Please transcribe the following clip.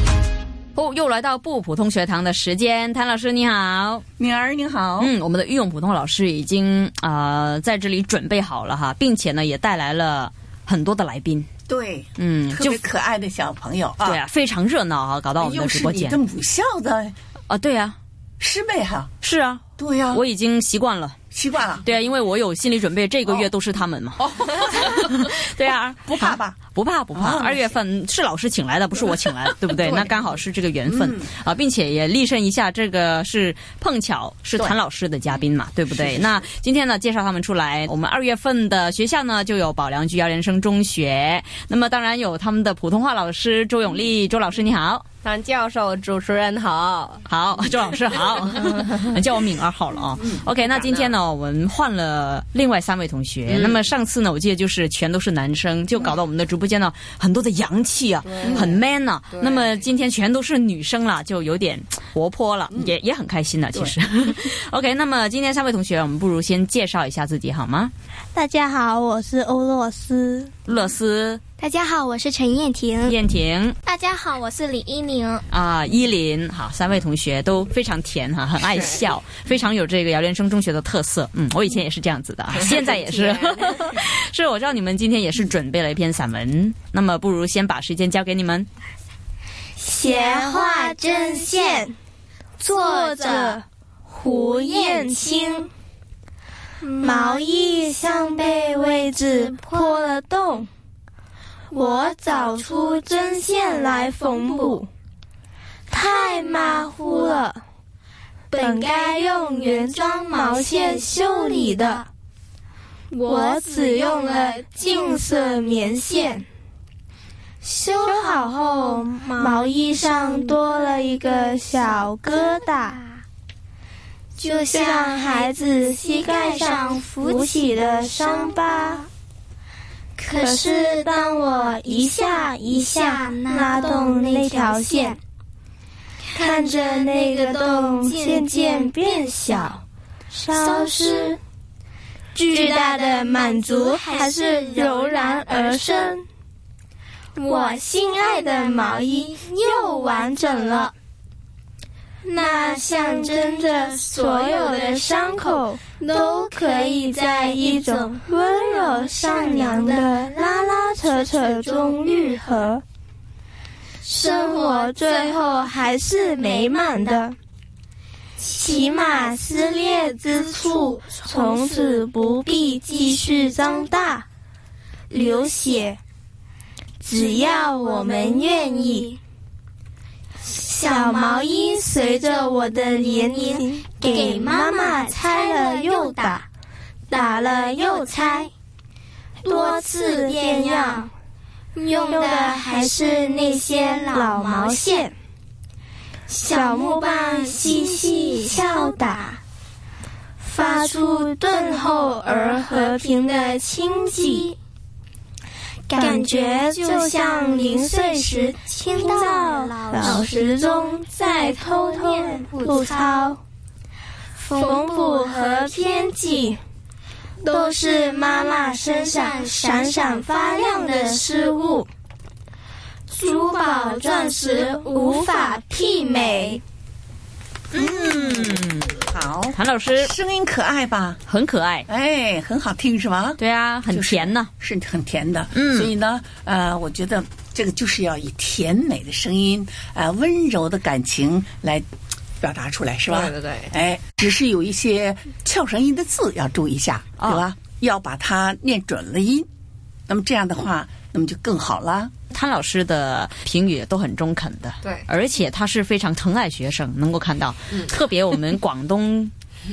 哦，又来到不普通学堂的时间，谭老师你好。敏儿你好，嗯，我们的御用普通老师已经呃在这里准备好了哈，并且呢也带来了很多的来宾，对，嗯，特就别可爱的小朋友啊，哎对啊，非常热闹啊，搞到我们的又直是播你间的母校的啊，对啊，师妹哈、是啊，对呀、我已经习惯了。习惯了，哦对啊，因为我有心理准备，这个月都是他们嘛。 对啊，不怕吧？不怕不怕，哦二月份是老师请来的，不是我请来的，对不对？ 对嗯那刚好是这个缘分啊，并且也力申一下，这个是碰巧是谭老师的嘉宾嘛，对不对？那今天呢，介绍他们出来，我们二月份的学校呢就有保良局姚连生中学，那么当然有他们的普通话老师周永利，周老师你好。唐教授，主持人好。好， 周老师好，叫我敏儿好了啊、OK，那今天呢，我们换了另外三位同学。那么上次呢，我记得就是全都是男生，就搞到我们的直播间呢很多的洋气啊，很 man 啊。那么今天全都是女生了，就有点活泼了，也也很开心了。其实 ，OK，那么今天三位同学，我们不如先介绍一下自己好吗？大家好，我是欧洛斯。乐思、大家好，我是陈燕婷。燕婷大家好，我是李一宁。啊、依林，好，三位同学都非常甜 哈，很爱笑，非常有这个姚连生中学的特色。嗯，我以前也是这样子的，啊，嗯现在也 是。 是，我知道你们今天也是准备了一篇散文，那么不如先把时间交给你们。斜画针线，作者胡燕青。毛衣上被位置破了洞，我找出针线来缝补，太马虎了。本该用原装毛线修理的，我只用了净色棉线。修好后，毛衣上多了一个小疙瘩，就像孩子膝盖上浮起的伤疤。可是当我一下一下拉动那条线，看着那个洞渐渐变小、消失，巨大的满足还是油然而生。我心爱的毛衣又完整了，那象征着所有的伤口都可以在一种温柔善良的拉拉扯扯中愈合。生活最后还是美满的，起码撕裂之处从此不必继续张大流血。只要我们愿意。小毛衣随着我的年龄，给妈妈拆了又打，打了又拆，多次变样，用的还是那些老毛线。小木棒细细敲打，发出顿厚而和平的轻击。感觉就像零碎时听到老时钟在偷偷不操，缝补和编辑都是妈妈身上闪闪发亮的失物，珠宝钻石无法媲美。好，谭老师声音可爱吧？很可爱，哎，很好听是吧？对啊，很就是甜呢、是很甜的，嗯所以呢，呃，我觉得这个就是要以甜美的声音，呃，温柔的感情来表达出来，是吧？对对对哎，只是有一些翘舌音的字要注意一下，啊对吧？要把它念准了音，那么这样的话，那么就更好啦。谭老师的评语都很中肯的，对而且他是非常疼爱学生，能够看到，嗯特别我们广 东